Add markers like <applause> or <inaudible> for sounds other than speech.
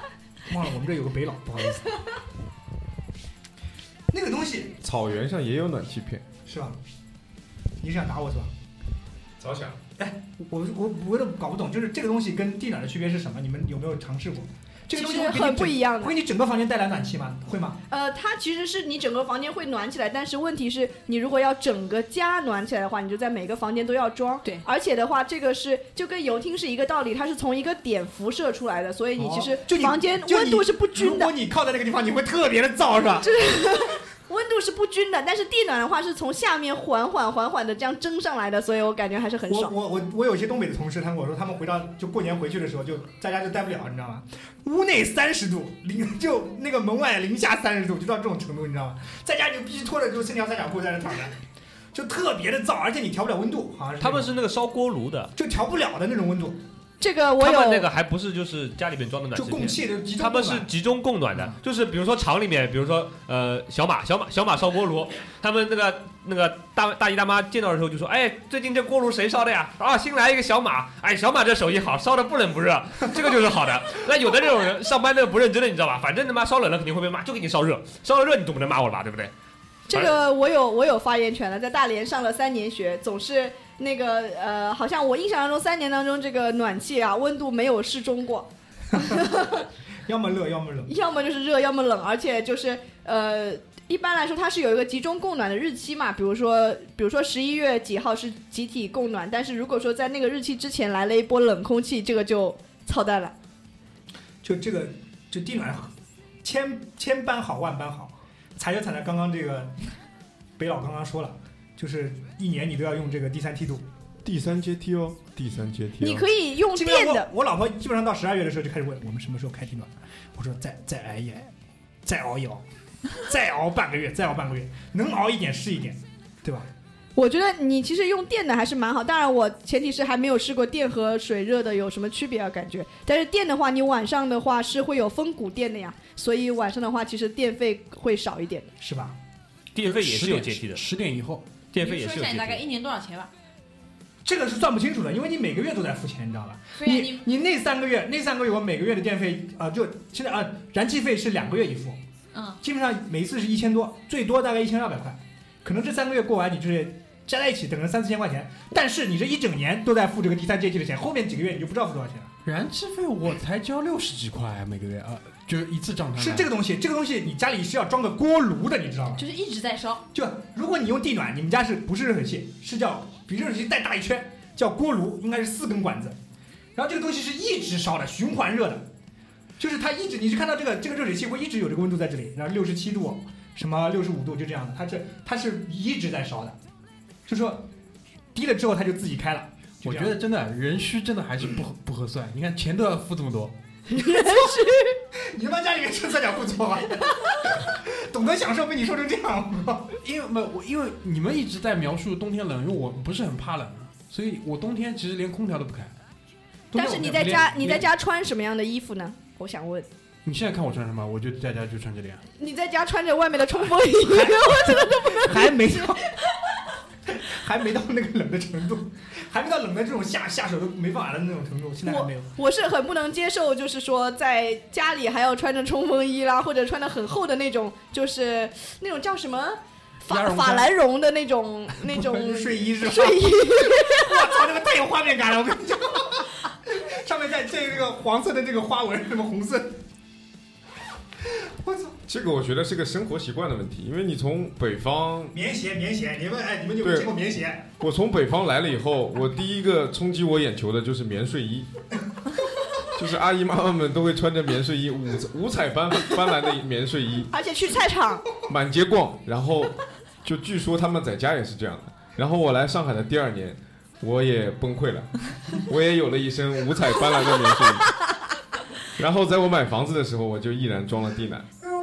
<laughs> 忘了我们这有个北老，不好意思。 <laughs> 那个东西草原上也有暖气片。是吧？你是想打我是吧？哎早想，我我我都搞不懂，就是这个东西跟地暖的区别是什么？你们有没有尝试过？这个其东西实会给你很不整一样的会。给你整个房间带来暖气吗？会吗？呃，它其实是你整个房间会暖起来，但是问题是你如果要整个家暖起来的话，你就在每个房间都要装。对而且的话，这个是就跟油汀是一个道理，它是从一个点辐射出来的，所以你其哦就实你房间就你温度是不均如果的，你靠在那个地方，你会特别的燥是吧？温度是不均的。但是地暖的话是从下面缓缓缓缓的这样蒸上来的，所以我感觉还是很我爽。我我我有一些东北的同事，他跟我说，他们回到就过年回去的时候，就在家就待不了，你知道吗？屋内三十度，零就那个门外零下三十度，就到这种程度，你知道吗？在家你就必须脱着就剩条三角裤在那躺着，就特别的燥，而且你调不了温度，好像是他们那种是那个烧锅炉的，就调不了的那种温度，这个我他有们那个还不是就是家里面装的暖就气供片。气的集中啊他们供是暖集中供暖的，就是比如说厂里面，比如说呃小马小马小马烧锅炉，他们那个那个大大姨大妈见到的时候就说，哎，最近这锅炉谁烧的呀？啊，新来一个小马，哎，小马这手艺好，烧的不冷不热， <laughs> 这个就是好的。那有的那种人上班那个不认真的，你知道吧？反正他妈烧冷了肯定会被骂，就给你烧热，烧了热你总不能骂我了吧，对不对？这个我有我有发言权了，在大连上了三年学，总是那个呃，好像我印象当中三年当中这个暖气啊温度没有适中过。要么热要么冷。要么就是热，要么冷，而且就是呃，一般来说它是有一个集中供暖的日期嘛，比如说比如说十一月几号是集体供暖，但是如果说在那个日期之前来了一波冷空气，这个就操蛋了。就这个就地暖千千般好万般好，彩就彩在刚刚这个北老刚刚说了，就是一年你都要用这个第三梯度。第三阶梯哦，第三阶梯、哦。你可以用基本上电我的，我老婆基本上到十二月的时候就开始问我们什么时候开地暖，我说再再挨一挨，再熬一熬，再熬半个月，再熬半个月，能熬一点是一点，对吧？我觉得你其实用电的还是蛮好。当然，我前提是还没有试过电和水热的有什么区别啊，感觉。但是电的话，你晚上的话是会有风谷电的呀，所以晚上的话其实电费会少一点。是吧？电费也是有阶梯的，十点以后，电你费也说是一有下阶你大概梯。一年多少钱吧？这个是算不清楚的，因为你每个月都在付钱，你知道吧？所以你啊你你那三个月，那三个月我每个月的电费啊、就现在啊、燃气费是两个月一付，嗯，基本上每一次是一千多，最多大概一千二百块，可能这三个月过完，你就是加在一起，等着三四千块钱，但是你这一整年都在付这个第三阶梯的钱，后面几个月你就不知道付多少钱了。燃气费我才交六十几块每个月啊，就一次账单。是这个东西，这个东西你家里是要装个锅炉的，你知道吗？就是一直在烧，就如果你用地暖，你们家是不是热水器？是叫比热水器再大一圈，叫锅炉，应该是四根管子。然后这个东西是一直烧的，循环热的，就是它一直，你是看到这个这个热水器会一直有这个温度在这里，然后六十七度，什么六十五度，就这样的，它是它是一直在烧的，就说低了之后它就自己开了。就我这觉样得真的人虚真的还是不合不合算。你看钱都要付这么多，你他妈家里面穿三角裤做 <laughs> 吧，懂得享受被你说成这样，我靠因为没有我因为你们一直在描述冬天冷，因为我不是很怕冷，所以我冬天其实连空调都不开。但是你在连家你在连家穿什么样的衣服呢？我想问。你现在看我穿什么，我就在家就穿这里啊。你在家穿着外面的冲锋衣，我真的都不能 <laughs> 还没到，还没到那个冷的程度， <laughs> 还没到冷的这种下下手都没办法 <laughs> 的那种程度，现在还没有。我是很不能接受，就是说在家里还要穿着冲锋衣啦，或者穿的很厚的那种，就是那种叫什么？鸭法绒法衫兰绒的那 <laughs> 种那种睡衣是吧？嗯睡衣，我操，那个太有画面感了，我跟你讲。 <laughs> 上面在这个黄色的这个花纹，什么红色？ <laughs> 我操，这个我觉得是个生活习惯的问题，因为你从北方棉鞋，棉鞋，你们哎，你们有没对有见过棉鞋？我从北方来了以后，我第一个冲击我眼球的就是棉 <laughs> 睡衣，就是阿姨妈妈们都会穿着棉睡衣，五五彩斑斑斓的棉睡衣而且去菜场， <laughs> 满街逛，然后就据说他们在家也是这样的。然后我来上海的第二年，我也崩溃了，我也有了一身五彩斑斓的棉睡衣。然后在我买房子的时候，我就毅然装了地奶，